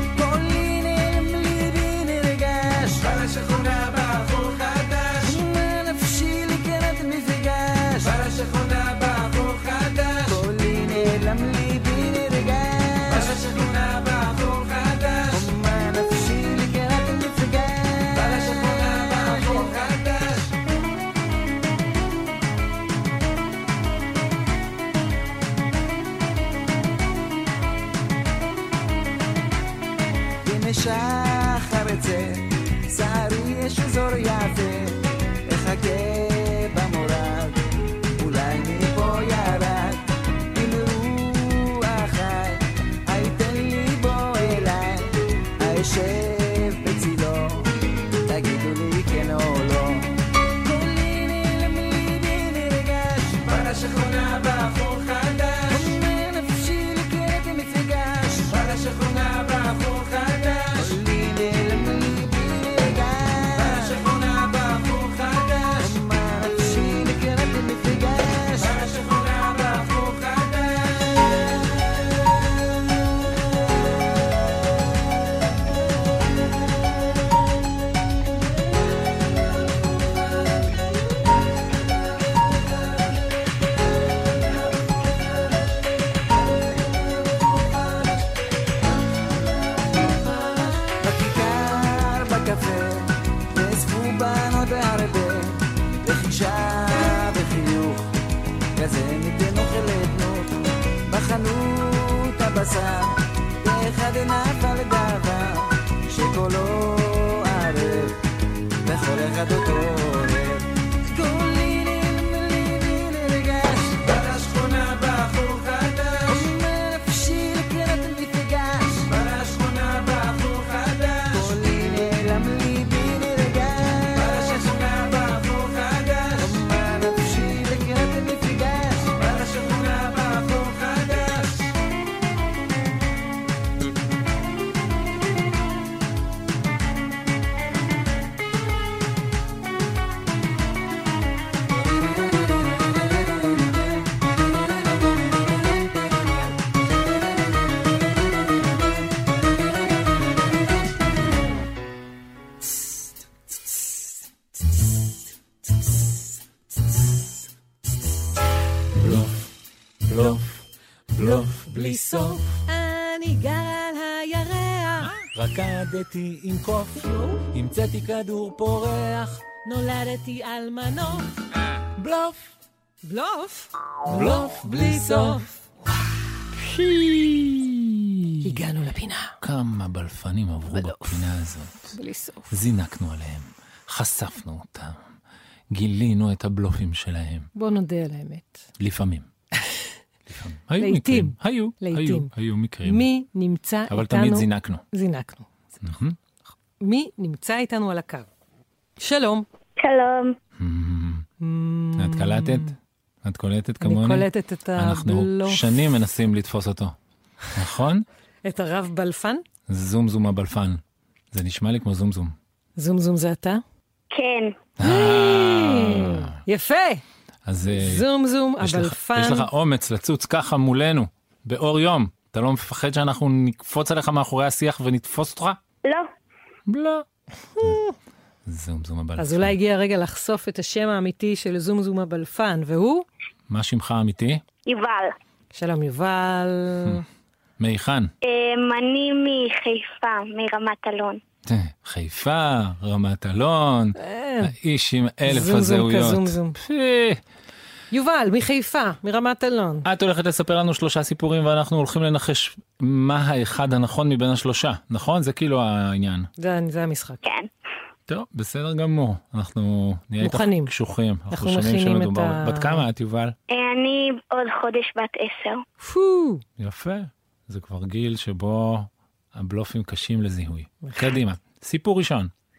קולי נעלם ליבי נרגש, בא לשכונה בחור חדש, ומה נפשי לקראת מפגש, בא לשכונה בחור חדש, קולי נעלם ליבי נרגש, בא לשכונה בחור חדש, ומה נפשי לקראת מפגש, בא לשכונה בחור חדש. הנה שחר יצא, שערי יש אזור יפה, אחכה במורד, אולי מפה ירד, אם רוח חי, הייתן לי בוא אליי, האשב בצילו, תגידו לי כן או לא. קולי נעלם ליבי נרגש, בא לשכונה בחור חדש, אומר נפשי לקראת מפגש, בא לשכונה בחור חדש, קולי נעלם ליבי נרגש, בא לשכונה בחור חדש, אומר נפשי לקראת מפגש, בא לשכונה בחור חדש. קפה, נאספו בנות בהרבה, לחישה וחיוך, כזה ניתן אוכל לבנות, בחנות הבשר, ואחד נפל גאווה, שקולו ערב, לכל אחד אותו ערב. קולי נלמלי ונרגש, בא לשכונה בחור חדש, אומר נפשי לקראת מפגש, בא לשכונה בחור חדש, קולי נעלם לי ונרגש, בא לשכונה בחור חדש, אומר נפשי לקראת מפגש, בא לשכונה בחור חדש. בלוף, בלוף בלי סוף. אני גר על הירח. רקדתי עם קוף, המצאתי כדור פורח, נולדתי על מנוף. בלוף, בלוף? בלוף בלי סוף. הגענו לפינה. כמה בלפנים עברו בפינה הזאת. בלי סוף. זינקנו עליהם, חשפנו אותם, גילינו את הבלופים שלהם, בוא נודה על האמת. לפעמים. לפעמים. היו לעתים. מקרים, היו, היו, לעתים. היו מקרים, מי נמצא איתנו... אבל תמיד זינקנו. זינקנו. נכון. מי נמצא איתנו על הקו? שלום. שלום. את קלטת? את קולטת אני כמוני? קולטת את אנחנו הבלוף, שנים מנסים לתפוס אותו, נכון? את הרב בלפן. זום זום הבלפן. זה נשמע לי כמו זום זום. זום זום זה אתה. כן. אה. יפה! אז אה, זום זום, יש לך- הבלפן. יש לך אומץ לצוץ ככה מולנו, באור יום. אתה לא מפחד שאנחנו נקפוץ עליך מאחורי השיח ונתפוס אותך? לא. לא. זום זום הבלפן. אז אולי הגיע הרגע לחשוף את השם האמיתי של זום זום הבלפן, והוא? מה שמך האמיתי? יובל. שלום יובל. מהיכן? אמ, אני מחיפה, מרמת אלון. אה, חיפה, רמת אלון, האיש עם אלף אה. זום זום הזהויות. כזום זום. פי, יובל, מחיפה, מרמת אלון. את הולכת לספר לנו שלושה סיפורים ואנחנו הולכים לנחש מה האחד הנכון מבין השלושה, נכון? זה כאילו העניין. זה, זה המשחק. כן. טוב, בסדר גמור. אנחנו נהיה איתך מוכנים. קשוחים. אנחנו אנחנו שומעים מכינים שמדובר. את ה- בת כמה את, יובל? אה, אני עוד חודש בת עשר. פו! יפה. זה כבר גיל שבו הבלופים קשים לזיהוי. אוקיי. קדימה. סיפור ראשון.